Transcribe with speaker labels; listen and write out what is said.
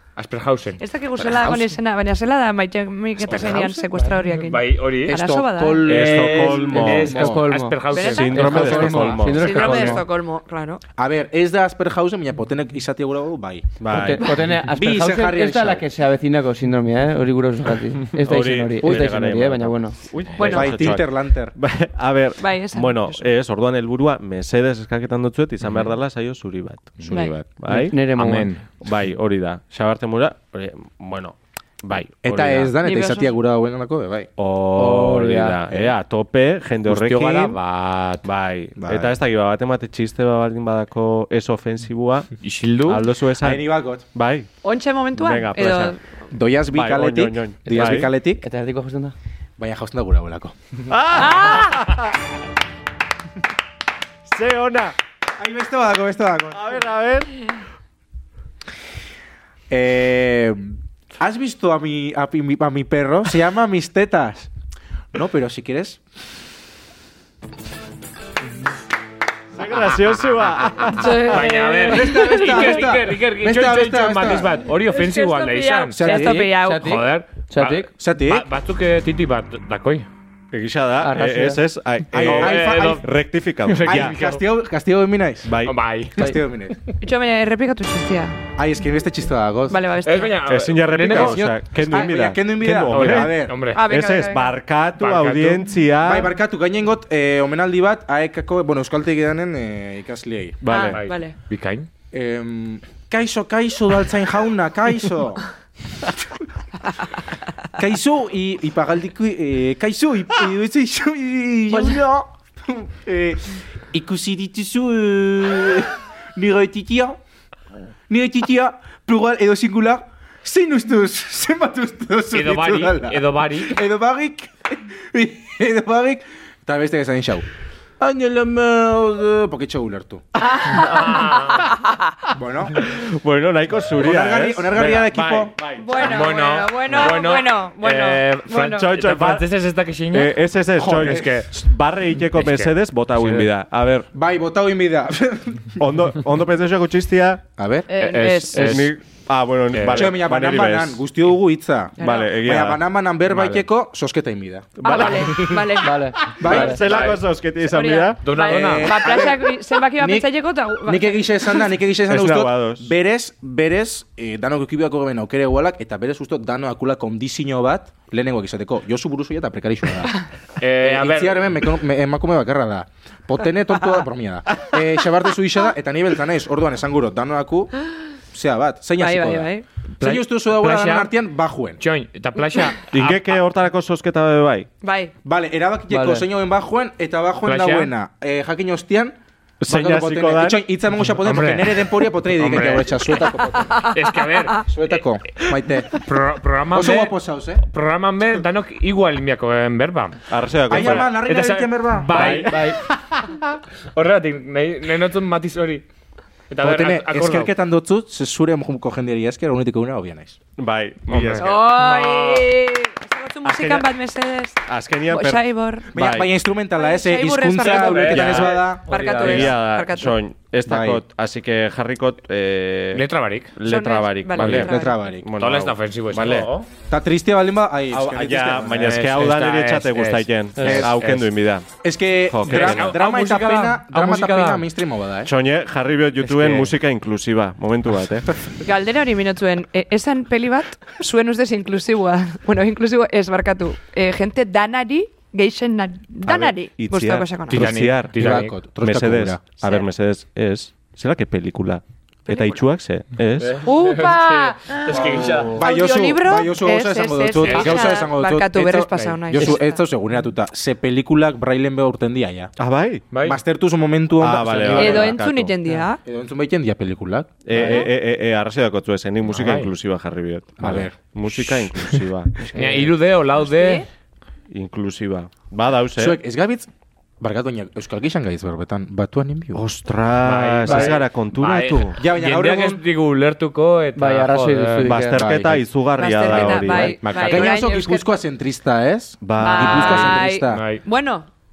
Speaker 1: Asperhausen.
Speaker 2: Ez dakigu zela dagoen izena, baina zela da maite miketa zenian sekuestra horiakin.
Speaker 1: Bai, hori.
Speaker 2: Arazo bada. eh.
Speaker 3: Estocolmo.
Speaker 4: Estocolmo.
Speaker 3: Estocolmo.
Speaker 1: Asperhausen.
Speaker 2: Benetan?
Speaker 4: Síndrome de
Speaker 5: Estocolmo.
Speaker 4: Estocolmo.
Speaker 5: Síndrome de
Speaker 2: Síndrome de
Speaker 5: Estocolmo.
Speaker 2: Estocolmo, claro.
Speaker 3: A ber, ez da Asperhausen, baina potenek izatea gura du, bai.
Speaker 4: Bai.
Speaker 5: Ote- Otene,
Speaker 3: izen
Speaker 5: Asperhausen
Speaker 3: jarri
Speaker 5: ez da la
Speaker 3: izan.
Speaker 5: que se avecinako sindromia, eh? Hori gura oso jati. Ez da
Speaker 4: Hori-
Speaker 5: izen hori,
Speaker 4: hori
Speaker 5: ez da izen
Speaker 4: garaia
Speaker 5: hori, eh?
Speaker 4: bada.
Speaker 5: Baina bueno.
Speaker 1: eh,
Speaker 2: Bueno.
Speaker 3: Bai, Tinter Lanter.
Speaker 4: Bai, A ber,
Speaker 2: Bai, esan,
Speaker 4: bueno,
Speaker 2: Josu.
Speaker 4: ez, orduan helburua mesedes eskaketan dutzuet izan behar dela saio zuri bat.
Speaker 2: Bai.
Speaker 4: Bai?
Speaker 5: Nere moguan.
Speaker 1: Amen.
Speaker 4: Bai, hori da. Xabarte mura, hori, bueno, bai, hori
Speaker 3: Eta ez dan,
Speaker 2: Nire
Speaker 3: eta
Speaker 2: oso-
Speaker 3: izatea gura dauen onako, bai.
Speaker 4: Hori da.
Speaker 3: eh.
Speaker 4: Ea, tope, jende
Speaker 1: Guztio
Speaker 4: horrekin.
Speaker 1: gara bat.
Speaker 4: Bai.
Speaker 3: Bai.
Speaker 4: Eta ez da, giba, bat emate txiste bat baldin badako ez ofensibua.
Speaker 1: Isildu.
Speaker 4: Aldo zu esan.
Speaker 3: Haini bakot.
Speaker 4: Bai.
Speaker 2: Ontxe momentuan,
Speaker 4: Venga,
Speaker 2: edo
Speaker 4: plaza.
Speaker 3: Doiaz
Speaker 4: Bai,
Speaker 3: bikaletik,
Speaker 4: oin, oin, oin.
Speaker 3: doiaz
Speaker 4: Bai.
Speaker 3: bikaletik,
Speaker 5: Eta erdiko josten da.
Speaker 3: baina jausten da gura dagoelako.
Speaker 4: Ze ona.
Speaker 3: Ai, beste badako, beste badako.
Speaker 4: A ber, a ber.
Speaker 3: Eh, ¿Has visto a mi, a, mi, a mi perro? Se llama Mis Tetas. No, pero si quieres...
Speaker 4: Ze graziosua.
Speaker 1: Ah, Baina, a ber, Iker, Iker, Iker, Iker,
Speaker 3: Besta,
Speaker 1: itxoin,
Speaker 3: besta,
Speaker 1: itxoin
Speaker 3: besta.
Speaker 1: matiz bat. Hori ofensiboan da izan.
Speaker 2: Se esto pillado.
Speaker 5: Zati.
Speaker 1: Joder.
Speaker 5: Zatik.
Speaker 1: Ba-
Speaker 3: Zatik.
Speaker 1: ba- Batzuk eh, titi bat dakoi.
Speaker 4: Egisa da,
Speaker 5: Arrazia.
Speaker 4: eh, ez ez, ai,
Speaker 3: Ai,
Speaker 4: eh,
Speaker 3: ai, fa-
Speaker 4: edo
Speaker 3: ai.
Speaker 4: rectificamos.
Speaker 1: Ai,
Speaker 4: Ja.
Speaker 3: Ay, castigo, castigo de Minais.
Speaker 4: Bai.
Speaker 1: Oh, Bai.
Speaker 3: Castigo de Minais.
Speaker 2: Itxo, baina errepikatu txistia.
Speaker 3: Ay, es que este chiste da goz.
Speaker 2: Bale, ba, beste.
Speaker 1: Ez baina...
Speaker 4: Ezin ja repika,
Speaker 1: lehenengo-
Speaker 4: o sea, kendu
Speaker 3: Ah,
Speaker 4: inbida.
Speaker 3: baina kendu inbida.
Speaker 4: hombre.
Speaker 3: A ber.
Speaker 1: Hombre.
Speaker 2: Ah,
Speaker 4: Ez
Speaker 2: venga,
Speaker 4: ez,
Speaker 2: venga, venga.
Speaker 4: barkatu
Speaker 1: Barkatu.
Speaker 4: audientzia.
Speaker 3: Bai, barkatu, gainengot eh, omenaldi bat aekako, bueno, euskaltegi danen eh, ikasliei.
Speaker 4: Vale.
Speaker 2: Ah, vale.
Speaker 1: Bikain.
Speaker 3: Em, kaixo, kaixo, udaltzain jauna, kaixo! kaixo, i, ipagaldiko, eh, kaixo,
Speaker 1: Ah!
Speaker 3: ip- iruditzen zaizu, i- jauna! Eh, Ikusi dituzu eh, nire titia, nire titia, plural edo singular, zein ustuz, zenbat ustuz
Speaker 1: Edo bari,
Speaker 3: ditudala?
Speaker 1: edo bari.
Speaker 3: edo barrik, edo barrik, eta beste gazan xau. Angela Merkel, poketxo ulertu.
Speaker 1: Ah.
Speaker 3: bueno,
Speaker 4: Bueno, nahiko zuria,
Speaker 3: onargarri,
Speaker 4: ez?
Speaker 3: onargarria da ekipo.
Speaker 2: Bueno, bueno, bueno, bueno, bueno,
Speaker 1: Ah, eh,
Speaker 2: bueno.
Speaker 1: Frantxo-
Speaker 4: Txo, txo,
Speaker 1: eta frantsesez ez dakit xina.
Speaker 4: Eh, ez, ez, ez,
Speaker 1: Jo,
Speaker 4: txoi,
Speaker 1: es que-
Speaker 4: barre iteko
Speaker 1: Es que-
Speaker 4: mesedez, bota
Speaker 1: Sí.
Speaker 4: huin bida. A ber,
Speaker 3: Bai, botau inbida.
Speaker 4: ondo, ondo pentsatzeko txiztia,
Speaker 3: A ber.
Speaker 2: Eh,
Speaker 1: Ez,
Speaker 2: ez.
Speaker 4: ez ni... Ah, bueno,
Speaker 1: Eh,
Speaker 4: vale,
Speaker 3: Txo, mina,
Speaker 4: baneri
Speaker 3: banan,
Speaker 4: bez.
Speaker 3: banan, guzti dugu hitza.
Speaker 2: Claro.
Speaker 4: Vale, egia
Speaker 3: Baina,
Speaker 4: da.
Speaker 3: banan, banan berbaiteko sosketa inbida.
Speaker 2: Ah, vale, vale.
Speaker 5: Vale.
Speaker 3: Bai,
Speaker 5: vale.
Speaker 4: Zelako zozketi izan
Speaker 2: Hori
Speaker 4: dira.
Speaker 2: da.
Speaker 1: Dona,
Speaker 2: Vale.
Speaker 1: dona.
Speaker 2: Ba, plazak zenbaki bat
Speaker 3: Nik-
Speaker 2: pentsaileko eta... gu- ba-
Speaker 3: Nik egixe esan da, nik egixe esan da
Speaker 4: Ez
Speaker 3: ustot,
Speaker 4: nago ados.
Speaker 3: berez, berez, eh, danok ekibiako gaben aukere gualak, eta berez ustot dano akula kondizio bat lehenengoak izateko. Josu buruzuia eta prekarixua da.
Speaker 1: Eh, a
Speaker 3: Itziar
Speaker 1: ver,
Speaker 3: hemen meko- me- emakume bakarra da. Potene tontoa da bromia da. Eh, Xabarte zu da, eta ni beltza naiz, orduan esan guro, danoaku, zea bat, zein
Speaker 2: Bai,
Speaker 3: hasiko
Speaker 2: bai,
Speaker 3: da.
Speaker 2: bai.
Speaker 3: Zein uste duzu dagoela
Speaker 1: Plaxa.
Speaker 3: danon artean, bajuen.
Speaker 1: txoin, eta plaxa...
Speaker 4: Ingeke
Speaker 1: ah.
Speaker 4: hortarako zozketa be bai.
Speaker 2: Bai.
Speaker 3: Vale, erabakiteko
Speaker 5: Vale.
Speaker 3: zein hoen bajuen, eta bajuen
Speaker 1: Plaxa.
Speaker 3: dagoena. Eh, jakin ostean,
Speaker 4: Zein
Speaker 3: bakatu
Speaker 4: hasiko
Speaker 3: potene.
Speaker 4: dan?
Speaker 3: Itxoin, hitza emango xa potene,
Speaker 1: Hombre.
Speaker 3: porque nere denporia potene
Speaker 1: Hombre.
Speaker 3: didikak etxa, zuetako potene.
Speaker 1: Es que, a ver...
Speaker 3: Zuetako, maite.
Speaker 1: Pro, programan
Speaker 3: Oso
Speaker 1: be-
Speaker 3: guapo zauz, eh?
Speaker 1: Programan be, danok igual imiako eh, berba.
Speaker 4: Arzeako.
Speaker 3: Ai, ama, narri
Speaker 1: Eta sa-
Speaker 3: nabiltzen berba.
Speaker 1: Bai, bai. Horregatik, nahi, nahi notzun matiz hori. Eta ber,
Speaker 3: Potene,
Speaker 1: ak- akordo.
Speaker 3: eskerketan dotzut, ze zure mumuko jendeari esker, unetik eguna hobia naiz.
Speaker 4: Bai,
Speaker 1: Hombre. Oh,
Speaker 4: mila esker.
Speaker 2: Oi! Ezagutzu musikan bat, mesedez.
Speaker 4: Azkenian
Speaker 2: Bo-
Speaker 4: per-
Speaker 2: Saibor.
Speaker 3: Baina,
Speaker 4: Bai.
Speaker 3: baina instrumentala,
Speaker 2: Bai,
Speaker 3: ez, eh,
Speaker 2: Saiburrez
Speaker 3: hizkuntza
Speaker 2: barkatu.
Speaker 3: ulerketan
Speaker 4: Ja.
Speaker 3: ez bada.
Speaker 1: Bai.
Speaker 2: Barkatu ez.
Speaker 4: Egia da,
Speaker 2: barkatu.
Speaker 4: soin, ez dakot, así que jarrikot eh,
Speaker 1: Letra barik.
Speaker 4: letra
Speaker 2: Sones,
Speaker 4: barik.
Speaker 2: vale,
Speaker 4: Vale,
Speaker 2: letra
Speaker 3: Letra barik.
Speaker 4: Bueno,
Speaker 1: Tola ez da
Speaker 4: hau.
Speaker 1: ofensibo ez.
Speaker 4: Vale.
Speaker 1: dago.
Speaker 3: Ta tristia balin ba, ai,
Speaker 4: Hau,
Speaker 3: eske,
Speaker 4: ja,
Speaker 3: tristia.
Speaker 4: baina eske
Speaker 1: Ez,
Speaker 4: hau
Speaker 1: ez
Speaker 4: da
Speaker 1: da,
Speaker 4: nire
Speaker 1: ez,
Speaker 4: txate
Speaker 1: ez,
Speaker 4: guztaiten.
Speaker 1: ez,
Speaker 4: Hau
Speaker 1: ez.
Speaker 4: kendu inbida.
Speaker 3: Ez que
Speaker 4: Jo,
Speaker 3: dra-
Speaker 1: hau- hau
Speaker 3: drama eta
Speaker 1: musika da,
Speaker 3: pena,
Speaker 1: hau
Speaker 3: drama eta
Speaker 1: musika da.
Speaker 3: pena mainstreama bada, eh.
Speaker 4: Txone, jarri biot YouTubeen
Speaker 1: que-
Speaker 4: musika inklusiba. Momentu bat, eh?
Speaker 2: Galdera hori minotzuen, e, esan peli bat, zuen ustez inklusiboa. bueno, inklusiboa ez barkatu. E, gente danari, geixen na- danari. Gustatuko esako nahi.
Speaker 1: Titanic,
Speaker 4: Titanic.
Speaker 1: Titanic.
Speaker 3: Titanic. Trostakot, trostakot
Speaker 4: Mesedes.
Speaker 3: gura.
Speaker 4: A ver, Mesedes, ez. Zelake pelikula. Eta itxuak ze, ez?
Speaker 2: Upa!
Speaker 1: Ez que gisa.
Speaker 3: Bai, Josu,
Speaker 2: Audiolibro?
Speaker 3: bai, Josu, gauza
Speaker 2: Ez,
Speaker 3: esango
Speaker 2: ez, ez,
Speaker 3: dutut,
Speaker 2: ez.
Speaker 3: gauza esango dutut.
Speaker 2: Barkatu,
Speaker 3: Ez
Speaker 2: berriz
Speaker 3: zau-
Speaker 2: pasau naiz.
Speaker 3: Josu,
Speaker 2: Ez
Speaker 3: ez zau seguneratuta, ze pelikulak brailen behor urten dia, ja.
Speaker 4: Ah, bai?
Speaker 1: Bai.
Speaker 3: Mastertuz momentu
Speaker 4: Ah, vale, vale,
Speaker 2: Edo
Speaker 4: barkatu.
Speaker 2: entzun iten dira.
Speaker 3: Edo entzun behiten dia pelikulak.
Speaker 4: E, e, e, e, e, arrazio dakotzu ez, nik musika
Speaker 1: Ah, bai.
Speaker 4: inklusiba jarri biot.
Speaker 3: A ver.
Speaker 4: Musika inklusiba.
Speaker 1: Nia, irude,
Speaker 2: Bai.
Speaker 1: olaude...
Speaker 4: inklusiba. Ba, dauz, eh?
Speaker 3: Zuek, ez gabitz, barkatu niak, Euskal Gixan gaiz berbetan, batuan inbio.
Speaker 1: Bai,
Speaker 4: Ostras, ez
Speaker 1: bai.
Speaker 4: gara konturatu.
Speaker 1: Bai,
Speaker 3: Ja, baina gaur
Speaker 1: Jendeak ez
Speaker 3: egun-
Speaker 1: digu ulertuko eta...
Speaker 5: Bai, arrazoi
Speaker 1: joder.
Speaker 5: duzu.
Speaker 4: Bazterketa
Speaker 3: Bai.
Speaker 4: izugarria da
Speaker 2: Bazterketa,
Speaker 4: hori.
Speaker 2: bai,
Speaker 4: eh?
Speaker 2: bai.
Speaker 4: Makaka-
Speaker 3: Gaina
Speaker 2: orain
Speaker 3: oso
Speaker 2: Euskal-
Speaker 3: gipuzkoa zentrista, ez?
Speaker 4: Ba,
Speaker 3: Gipuzkoa
Speaker 2: Bai.
Speaker 3: zentrista.
Speaker 4: Bai.
Speaker 2: Bueno,